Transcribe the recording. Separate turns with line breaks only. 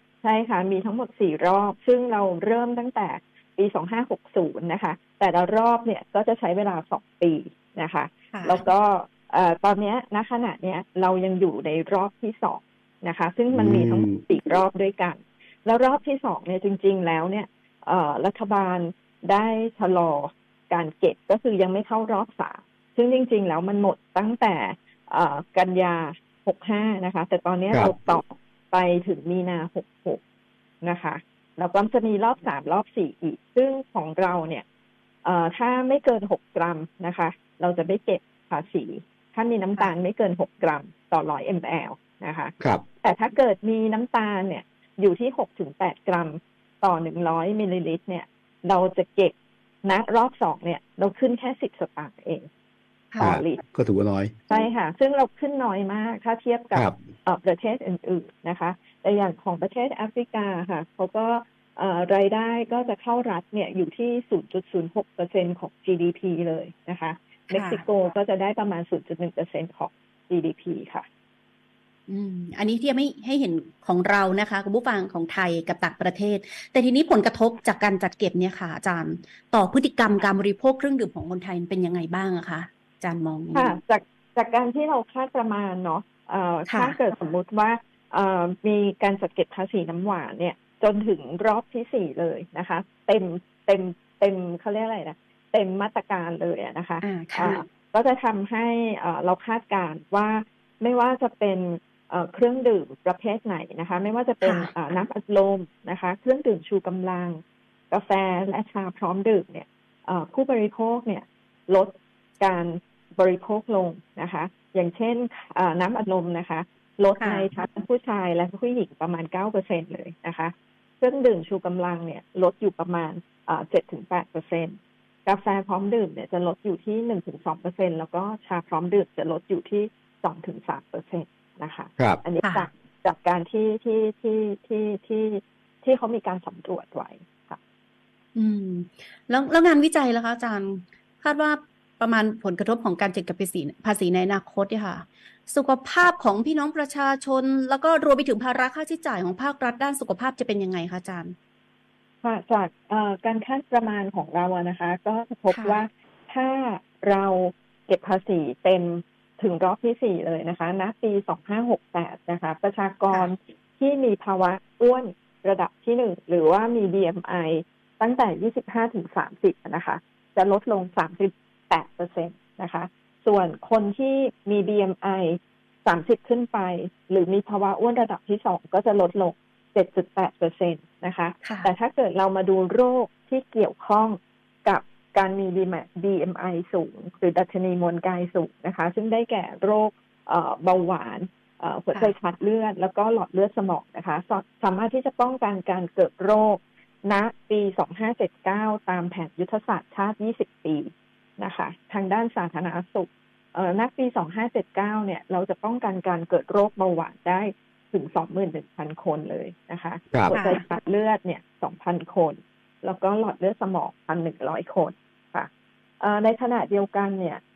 ใช่ค่ะ มีทั้งหมดสี่รอบ ซึ่งเราเริ่มตั้งแต่ปี2560นะคะ แต่ละรอบเนี่ยก็จะใช้เวลาสองปีนะคะ
ค่ะ
แล้วก็เอ่อ ตอนเนี้ยณขณะเนี้ยเรายังอยู่ในรอบที่สองนะคะ ซึ่งมันมีทั้งหมด
อืม
สี่รอบด้วยกัน แล้วรอบที่สองเนี่ยจริง ๆ แล้วเนี่ยเอ่อรัฐบาลได้ชะลอการเก็บก็คือยังไม่เข้ารอบสามซึ่งจริง ๆ แล้วมันหมดตั้งแต่เอ่อกันยา65นะคะ แต่ตอนเนี้ย
ครับ
เราต่อไปถึงมีนา66นะคะแล้วก็จะมีรอบสามรอบสี่อีก ซึ่งของเราเนี่ยเอ่อถ้าไม่เกินหกกรัมนะคะ เราจะไม่เก็บภาษี ถ้ามีน้ำตาลไม่เกินหกกรัมต่อร้อยมลนะคะ
ครับ
แต่ถ้าเกิดมีน้ำตาลเนี่ยอยู่ที่หกถึงแปดกรัมต่อหนึ่งร้อยมิลลิลิตรเนี่ย เราจะเก็บณรอบสองเนี่ย เราขึ้นแค่สิบสตางค์เอง
ค่ะ
ต่อ
ฮะ
ลิตร
ก็ถือว่าน้อย
ใช่ค่ะ ซึ่งเราขึ้นน้อยมากถ้าเทียบกับ
ครับ
เอ่อประเทศอื่น ๆนะคะ แต่อย่างของประเทศแอฟริกาค่ะเขาก็เอ่อรายได้ก็จะเข้ารัฐเนี่ยอยู่ที่ 0.06%ของ GDP เลยนะคะ เม็กซิโกก็จะได้ประมาณ 0.1%ของ GDP ค่ะ
อืม อันนี้ที่ไม่ให้เห็นของเรานะคะคุณผู้ฟังของไทยกับต่างประเทศ แต่ทีนี้ผลกระทบจากการจัดเก็บเนี่ยค่ะ อาจารย์ ต่อพฤติกรรมการบริโภคเครื่องดื่มของคนไทยเป็นยังไงบ้างอะคะอาจารย์มอง
ค่ะ จากจากการที่เราคาดประมาณเนาะเอ่อ
ค่ะ
ถ้าเกิดสมมุติว่าเอ่อมีการจัดเก็บภาษีน้ำหวานเนี่ย จนถึงรอบที่สี่เลยนะคะ เต็มเต็มเต็มเขาเรียกอะไรนะ เต็มมาตรการเลยอะนะคะ
อ่าค่ะ
อ่าก็จะทำให้เอ่อเราคาดการณ์ว่าไม่ว่าจะเป็นเอ่อเครื่องดื่มประเภทไหนนะคะ ไม่ว่าจะเป็น
ค่ะ
เอ่อน้ำอัดลมนะคะ เครื่องดื่มชูกำลัง กาแฟและชาพร้อมดื่มเนี่ยเอ่อผู้บริโภคเนี่ยลดการบริโภคลงนะคะ อย่างเช่นเอ่อน้ำอัดลมนะคะ ลด
ค่ะ
ในทั้งผู้ชายและผู้หญิงประมาณ9%เลยนะคะ เครื่องดื่มชูกำลังเนี่ยลดอยู่ประมาณเจ็ดถึงแปดเปอร์เซ็น กาแฟพร้อมดื่มเนี่ยจะลดอยู่ที่หนึ่งถึงสองเปอร์เซ็นแล้วก็ชาพร้อมดื่มจะลดอยู่ที่สองถึงสามเปอร์เซ็นตนะคะ
ครับ
อันนี้
ค่ะ
จากจากการที่ที่ที่ที่ที่ที่เขามีการสำรวจไว้ค่ะ
อืม แล้วแล้วงานวิจัยล่ะคะอาจารย์คาดว่าประมาณผลกระทบของการจัดเก็บภาษีภาษีในอนาคตเนี่ยค่ะ สุขภาพของพี่น้องประชาชน แล้วก็รวมไปถึงภาระค่าใช้จ่ายของภาครัฐด้านสุขภาพจะเป็นยังไงคะอาจารย์
ค่ะจากเอ่อการคาดประมาณของเราอะนะคะ ก็จะพบ
ค่ะ
ว่าถ้าเราเก็บภาษีเต็มถึงรอบที่สี่เลยนะคะณปี2568นะคะ ประชากรที่มีภาวะอ้วนระดับที่หนึ่งหรือว่ามี BMI ตั้งแต่25ถึง30นะคะ จะลดลง38เปอร์เซ็นตนะคะ ส่วนคนที่มี BMI 30ขึ้นไป หรือมีภาวะอ้วนระดับที่สองก็จะลดลง 7.8เปอร์เซ็นตนะคะ
ค่ะ
แต่ถ้าเกิดเรามาดูโรคที่เกี่ยวข้องกับการมี BMI สูง หรือดัชนีมวลกายสูงนะคะ ซึ่งได้แก่โรคเอ่อเบาหวานเอ่อหัวใจขาดเลือด แล้วก็หลอดเลือดสมองนะคะ สาสามารถที่จะป้องกันการเกิดโรคณปี 2579 ตามแผนยุทธศาสตร์ชาติ 20 ปีนะคะ ทางด้านสาธารณสุขเอ่อณปี 2579 เนี่ย เราจะป้องกันการเกิดโรคเบาหวานได้ ถึง21,000คนเลยนะคะ
ครับ
หัวใจขาดเลือดเนี่ย2,000คน แล้วก็หลอดเลือดสมอง1,100คนค่ะเอ่อในขณะเดียวกันเนี่ย